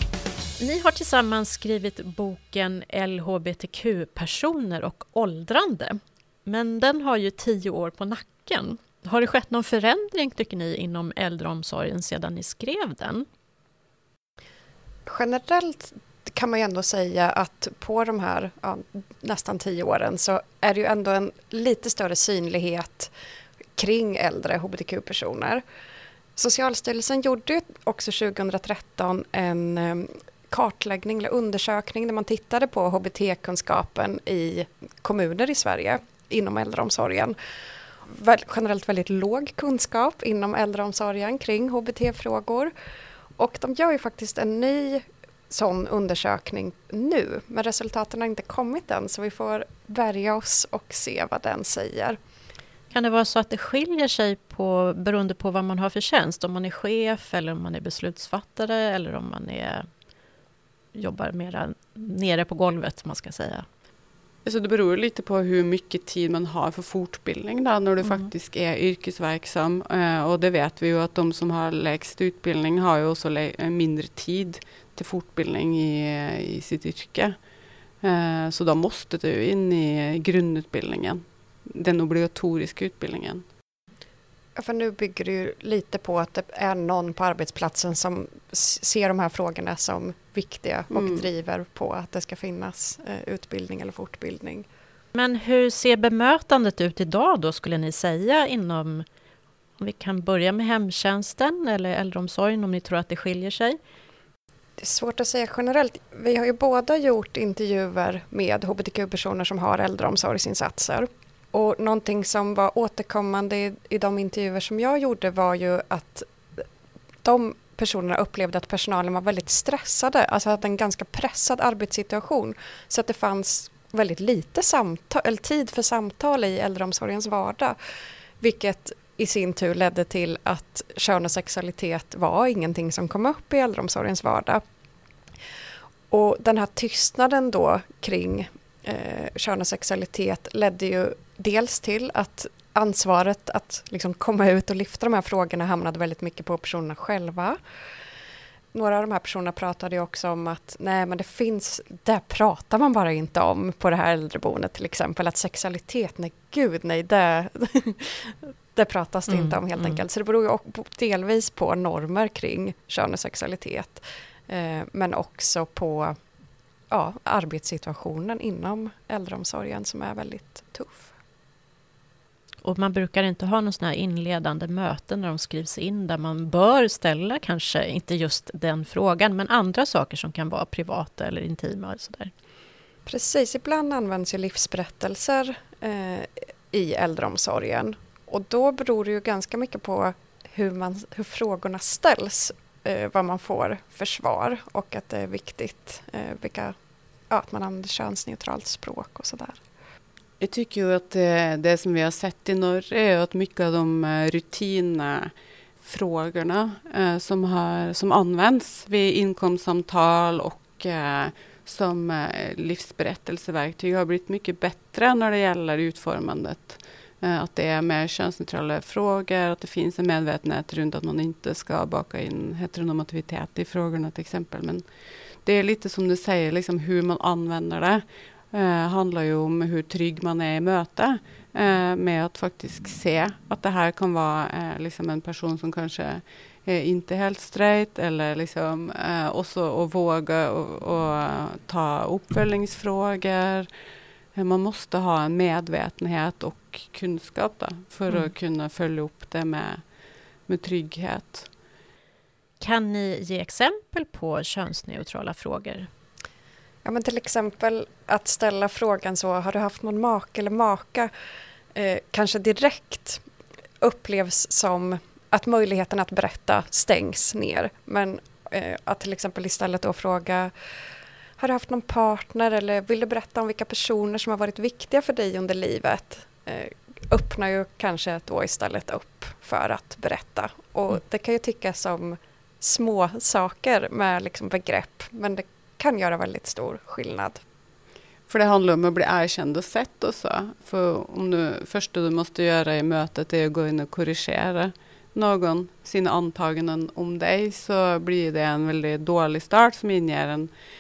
Ni har tillsammans skrivit boken LHBTQ-personer och åldrande. Men den har ju tio år på nacken. Har det skett någon förändring, tycker ni, inom äldreomsorgen sedan ni skrev den? Generellt kan man ju ändå säga att på de här ja, nästan tio åren så är det ju ändå en lite större synlighet kring äldre hbtq-personer. Socialstyrelsen gjorde också 2013 en eh, kartläggning eller undersökning där man tittade på hbt-kunskapen i kommuner i Sverige inom äldreomsorgen. Generellt väldigt låg kunskap inom äldreomsorgen kring hbt-frågor. Och de gör ju faktiskt en ny sån undersökning nu, men resultaten har inte kommit än så vi får värja oss och se vad den säger. Kan det vara så att det skiljer sig på, beroende på vad man har för tjänst? Om man är chef eller om man är beslutsfattare eller om man är, jobbar mera nere på golvet, man ska säga? Alltså det beror lite på hur mycket tid man har för fortbildning då, när du mm. faktiskt är yrkesverksam. Eh, och det vet vi ju att de som har lägst utbildning har ju också mindre tid till fortbildning i, i sitt yrke. Eh, så då måste du in i grundutbildningen, den obligatoriska utbildningen. Ja, för nu bygger det ju lite på att det är någon på arbetsplatsen som ser de här frågorna som viktiga och mm. driver på att det ska finnas eh, utbildning eller fortbildning. Men hur ser bemötandet ut idag då skulle ni säga inom, om vi kan börja med hemtjänsten eller äldreomsorgen om ni tror att det skiljer sig? Det är svårt att säga generellt. Vi har ju båda gjort intervjuer med hbtq-personer som har äldreomsorgsinsatser. Och någonting som var återkommande i, i de intervjuer som jag gjorde var ju att de personerna upplevde att personalen var väldigt stressade, alltså hade en ganska pressad arbetssituation. Så att det fanns väldigt lite samtal, eller tid för samtal i äldreomsorgens vardag. Vilket i sin tur ledde till att kön och sexualitet var ingenting som kom upp i äldreomsorgens vardag. Och den här tystnaden då kring eh, kön och sexualitet ledde ju dels till att ansvaret att liksom komma ut och lyfta de här frågorna hamnade väldigt mycket på personerna själva. Några av de här personerna pratade också om att nej men det finns, det pratar man bara inte om på det här äldreboendet till exempel, att sexualitet, nej gud nej, det, det pratas det mm, inte om helt mm. enkelt. Så det beror ju delvis på normer kring kön och sexualitet, eh, men också på ja, arbetssituationen inom äldreomsorgen som är väldigt tuff. Och man brukar inte ha någon sån här inledande möten när de skrivs in där man bör ställa kanske, inte just den frågan, men andra saker som kan vara privata eller intima. Och sådär. Precis, ibland används ju livsberättelser eh, i äldreomsorgen. Och då beror det ju ganska mycket på hur, man, hur frågorna ställs, eh, vad man får för svar och att det är viktigt eh, vilka, ja, att man använder könsneutralt språk och sådär. Jag tycker ju att eh, det, som vi har sett i Norge är att mycket av de eh, rutinfrågorna eh, som, har, som används vid inkomstsamtal och som livsberättelseverktyg har blivit mycket bättre när det gäller utformandet. Att det är mer könsneutrala frågor, att det finns en medvetenhet runt att man inte ska baka in heteronormativitet i frågorna till exempel. Men det är lite som du säger, liksom hur man använder det eh, handlar ju om hur trygg man är i möte eh, med att faktiskt se att det här kan vara eh, liksom en person som kanske är inte helt straight eller liksom eh, också och våga och, och ta uppföljningsfrågor. Eh, man måste ha en medvetenhet och kunskap då, för mm. att kunna följa upp det med, med trygghet. Kan ni ge exempel på könsneutrala frågor? Ja, men till exempel att ställa frågan så, har du haft någon make eller maka? Eh, kanske direkt upplevs som att möjligheten att berätta stängs ner. Men eh, att till exempel istället då fråga har du haft någon partner eller vill du berätta om vilka personer som har varit viktiga för dig under livet? Eh, öppnar ju kanske då istället upp för att berätta. Och mm. det kan ju tyckas som små saker med liksom begrepp, men det kan göra väldigt stor skillnad. För det handlar om att bli erkänd och sett också. För om du, första du måste göra i mötet är att gå in och korrigera någon sina antaganden om dig så blir det en väldigt dålig start som inger en,